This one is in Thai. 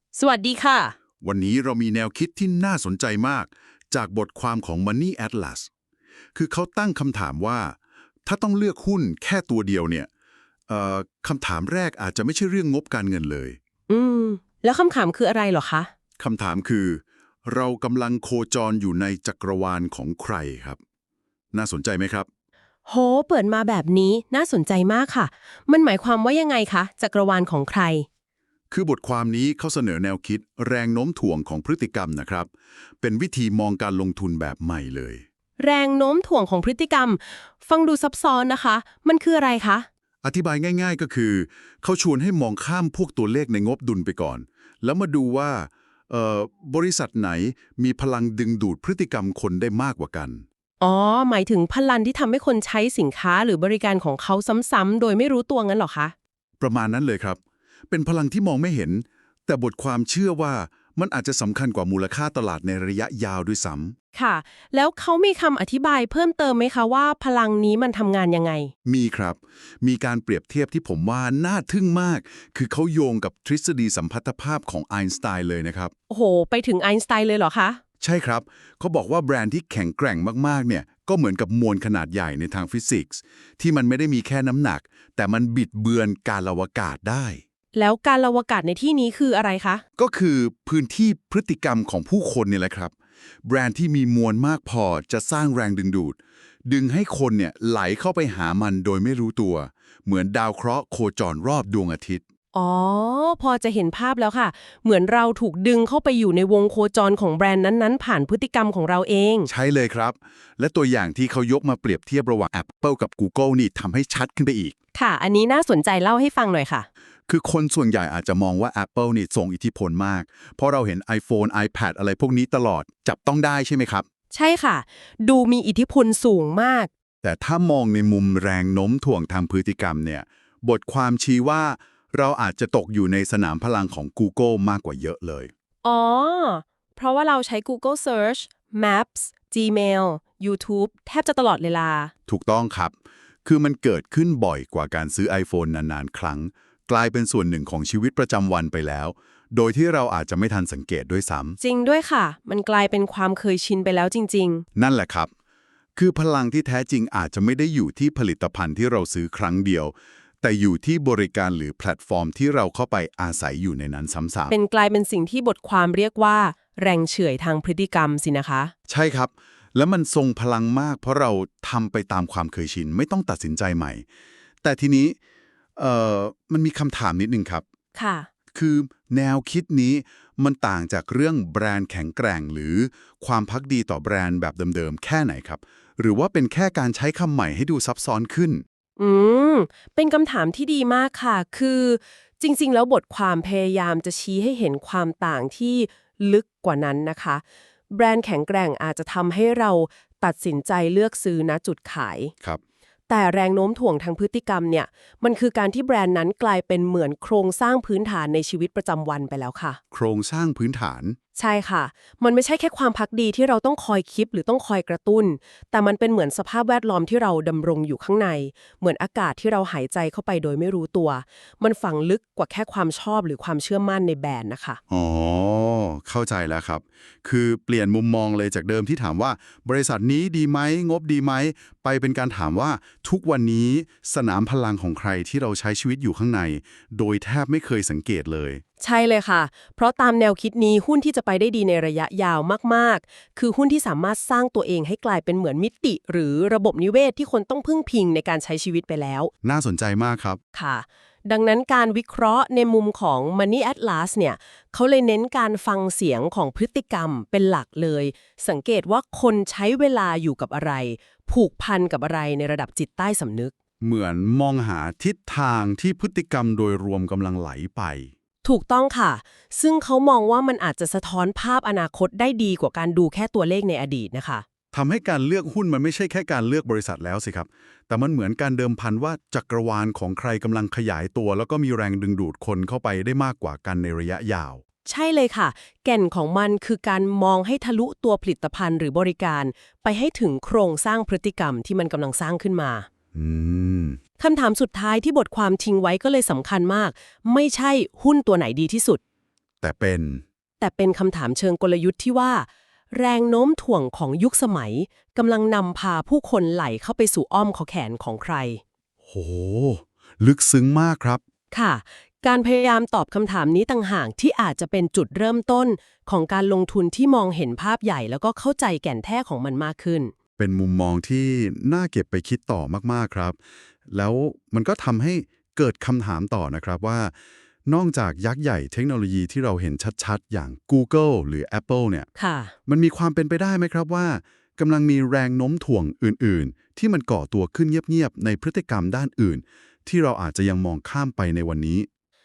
สวัสดีค่ะ วันนี้เรามีแนวคิดที่น่าสนใจมาก จากบทความของ Money Atlas คือเขาตั้งคำถามว่า ถ้าต้องเลือกหุ้นแค่ตัวเดียวเนี่ยเอ่อคำถามแรกอาจจะไม่ใช่เรื่องงบการเงินเลย อืม แล้วคำถามคืออะไรเหรอคะคำถามคือ เรากำลังโคจรอยู่ในจักรวาลของใครครับ น่าสนใจไหมครับ โห เปิดมาแบบนี้น่าสนใจมากค่ะ มันหมายความว่ายังไงคะจักรวาลของใคร คือบทความนี้เขาเสนอแนวคิดแรงโน้มถ่วงของพฤติกรรมนะครับ เป็นวิธีมองการลงทุนแบบใหม่เลย แรงโน้มถ่วงของพฤติกรรม ฟังดูซับซ้อนนะคะ มันคืออะไรคะ อธิบายง่าย ๆก็คือ เขาชวนให้มองข้ามพวกตัวเลขในงบดุลไปก่อน แล้วมาดูว่าเอ่อบริษัทไหนมีพลังดึงดูดพฤติกรรมคนได้มากกว่ากัน อ๋อ หมายถึงพลันที่ทำให้คนใช้สินค้าหรือบริการของเขาซ้ำๆ โดยไม่รู้ตัวงั้นเหรอคะ ประมาณนั้นเลยครับ เป็นพลังที่มองไม่เห็น แต่บทความเชื่อว่ามันอาจจะสำคัญกว่ามูลค่าตลาดในระยะยาวด้วยซ้ำค่ะ แล้วเขามีคำอธิบายเพิ่มเติมไหมคะว่าพลังนี้มันทำงานยังไงมีครับ มีการเปรียบเทียบที่ผมว่าน่าทึ่งมาก คือเขาโยงกับทฤษฎีสัมพัทธภาพของไอน์สไตน์เลยนะครับ โอ้โห ไปถึงไอน์สไตน์เลยเหรอคะ ใช่ครับ เขาบอกว่าแบรนด์ที่แข็งแกร่งมากๆ เนี่ย ก็เหมือนกับมวลขนาดใหญ่ในทางฟิสิกส์ ที่มันไม่ได้มีแค่น้ำหนัก แต่มันบิดเบือนการอวกาศได้ แล้วการอวกาศในที่นี้คืออะไรคะ ก็คือพื้นที่พฤติกรรมของผู้คนเนี่ยแหละครับ แบรนด์ที่มีมวลมากพอจะสร้างแรงดึงดูด ดึงให้คนเนี่ยไหลเข้าไปหามันโดยไม่รู้ตัว เหมือนดาวเคราะห์โคจรรอบดวงอาทิตย์ อ๋อ พอจะเห็นภาพแล้วค่ะ เหมือนเราถูกดึงเข้าไปอยู่ในวงโคจรของแบรนด์นั้นๆ ผ่านพฤติกรรมของเราเอง ใช่เลยครับ และตัวอย่างที่เขายกมาเปรียบเทียบระหว่าง Apple กับ Google นี่ทำให้ชัดขึ้นไปอีก ค่ะ อันนี้น่าสนใจเล่าให้ฟังหน่อยค่ะ คือคนส่วนใหญ่อาจจะมองว่า Apple นี่ทรงอิทธิพลมาก เพราะเราเห็น iPhone iPad อะไรพวกนี้ตลอดจับต้องได้ใช่ไหมครับ ใช่ค่ะ ดูมีอิทธิพลสูงมาก แต่ถ้ามองในมุมแรงโน้มถ่วงทางพฤติกรรมเนี่ย บทความชี้ว่า เราอาจจะตกอยู่ในสนามพลังของ Google มากกว่าเยอะเลย อ๋อ เพราะว่าเราใช้ Google Search Maps Gmail YouTube แทบจะตลอดเวลา ถูกต้องครับ คือมันเกิดขึ้นบ่อยกว่าการซื้อ iPhone นานๆ ครั้ง กลายเป็นส่วนหนึ่งของชีวิตประจำวันไปแล้ว โดยที่เราอาจจะไม่ทันสังเกตด้วยซ้ำจริงด้วยค่ะ มันกลายเป็นความเคยชินไปแล้วจริง นั่นแหละครับ คือพลังที่แท้จริงอาจจะไม่ได้อยู่ที่ผลิตภัณฑ์ที่เราซื้อครั้งเดียว แต่อยู่ที่บริการหรือแพลตฟอร์มที่เราเข้าไปอาศัยอยู่ในนั้นซ้ำๆ เป็นกลายเป็นสิ่งที่บทความเรียกว่า แรงเฉื่อยทางพฤติกรรมสินะคะๆใช่ครับ แล้วมันทรงพลังมาก เพราะเราทำไปตามความเคยชิน ไม่ต้องตัดสินใจใหม่ แต่ทีนี้เอ่อมันมีคำถามนิดนึงครับ ค่ะ คือแนวคิดนี้มันต่างจากเรื่องแบรนด์แข็งแกร่ง หรือความพักดีต่อแบรนด์แบบเดิมๆ แค่ไหนครับ หรือว่าเป็นแค่การใช้คำใหม่ให้ดูซับซ้อนขึ้น อืม เป็นคำถามที่ดีมากค่ะ คือจริง ๆ แล้วบทความพยายามจะชี้ให้เห็นความต่างที่ลึกกว่านั้นนะคะ แบรนด์แข็งแกร่งอาจจะทำให้เราตัดสินใจเลือกซื้อณจุดขาย ครับ แต่แรงโน้มถ่วงทางพฤติกรรมเนี่ย มันคือการที่แบรนด์นั้นกลายเป็นเหมือนโครงสร้างพื้นฐานในชีวิตประจำวันไปแล้วค่ะ โครงสร้างพื้นฐาน ใช่ค่ะ มันไม่ใช่แค่ความพักดีที่เราต้องคอยคิดหรือต้องคอยกระตุ้น แต่มันเป็นเหมือนสภาพแวดล้อมที่เราดำรงอยู่ข้างใน เหมือนอากาศที่เราหายใจเข้าไปโดยไม่รู้ตัว มันฝังลึกกว่าแค่ความชอบหรือความเชื่อมั่นในแบรนด์นะคะ อ๋อ เข้าใจแล้วครับ คือเปลี่ยนมุมมองเลยจากเดิมที่ถามว่า บริษัทนี้ดีไหมงบดีไหม ไปเป็นการถามว่าทุกวันนี้สนามพลังของใครที่เราใช้ชีวิตอยู่ข้างใน โดยแทบไม่เคยสังเกตเลย ใช่เลยค่ะ เพราะตามแนวคิดนี้หุ้นที่จะไปได้ดีในระยะยาวมากๆ คือหุ้นที่สามารถสร้างตัวเองให้กลายเป็นเหมือนมิติ หรือระบบนิเวศที่คนต้องพึ่งพิงในการใช้ชีวิตไปแล้ว น่าสนใจมากครับค่ะ ดังนั้นการวิเคราะห์ในมุมของ Money Atlas เนี่ยเขาเลยเน้นการฟังเสียงของพฤติกรรมเป็นหลักเลย สังเกตว่าคนใช้เวลาอยู่กับอะไร ผูกพันกับอะไรในระดับจิตใต้สำนึก เหมือนมองหาทิศทางที่พฤติกรรมโดยรวมกำลังไหลไป ถูกต้องค่ะ ซึ่งเขามองว่ามันอาจจะสะท้อนภาพอนาคตได้ดีกว่าการดูแค่ตัวเลขในอดีตนะคะ ทำให้การเลือกหุ้นมันไม่ใช่แค่การเลือกบริษัทแล้วสิครับ แต่มันเหมือนการเดิมพันว่าจักรวาลของใครกำลังขยายตัว แล้วก็มีแรงดึงดูดคนเข้าไปได้มากกว่ากันในระยะยาว ใช่เลยค่ะ แก่นของมันคือการมองให้ทะลุตัวผลิตภัณฑ์หรือบริการ ไปให้ถึงโครงสร้างพฤติกรรมที่มันกำลังสร้างขึ้นมาอืมคำถามสุดท้ายที่บทความทิ้งไว้ก็เลยสำคัญมาก ไม่ใช่หุ้นตัวไหนดีที่สุด แต่เป็น แต่เป็นคำถามเชิงกลยุทธ์ที่ว่า แรงโน้มถ่วงของยุคสมัยกำลังนำพาผู้คนไหลเข้าไปสู่อ้อมขอแขนของใคร โห ลึกซึ้งมากครับ ค่ะ การพยายามตอบคำถามนี้ต่างหากที่อาจจะเป็นจุดเริ่มต้นของการลงทุนที่มองเห็นภาพใหญ่แล้วก็เข้าใจแก่นแท้ของมันมากขึ้น เป็นมุมมองที่น่าเก็บไปคิดต่อมากๆครับ แล้วมันก็ทำให้เกิดคำถามต่อนะครับว่า นอกจากยักษ์ใหญ่เทคโนโลยีที่เราเห็นชัดๆ อย่าง Google หรือ Apple เนี่ย ค่ะ มันมีความเป็นไปได้ไหมครับว่ากำลังมีแรงโน้มถ่วงอื่นๆ ที่มันก่อตัวขึ้นเงียบๆ ในพฤติกรรมด้านอื่น ที่เราอาจจะยังมองข้ามไปในวันนี้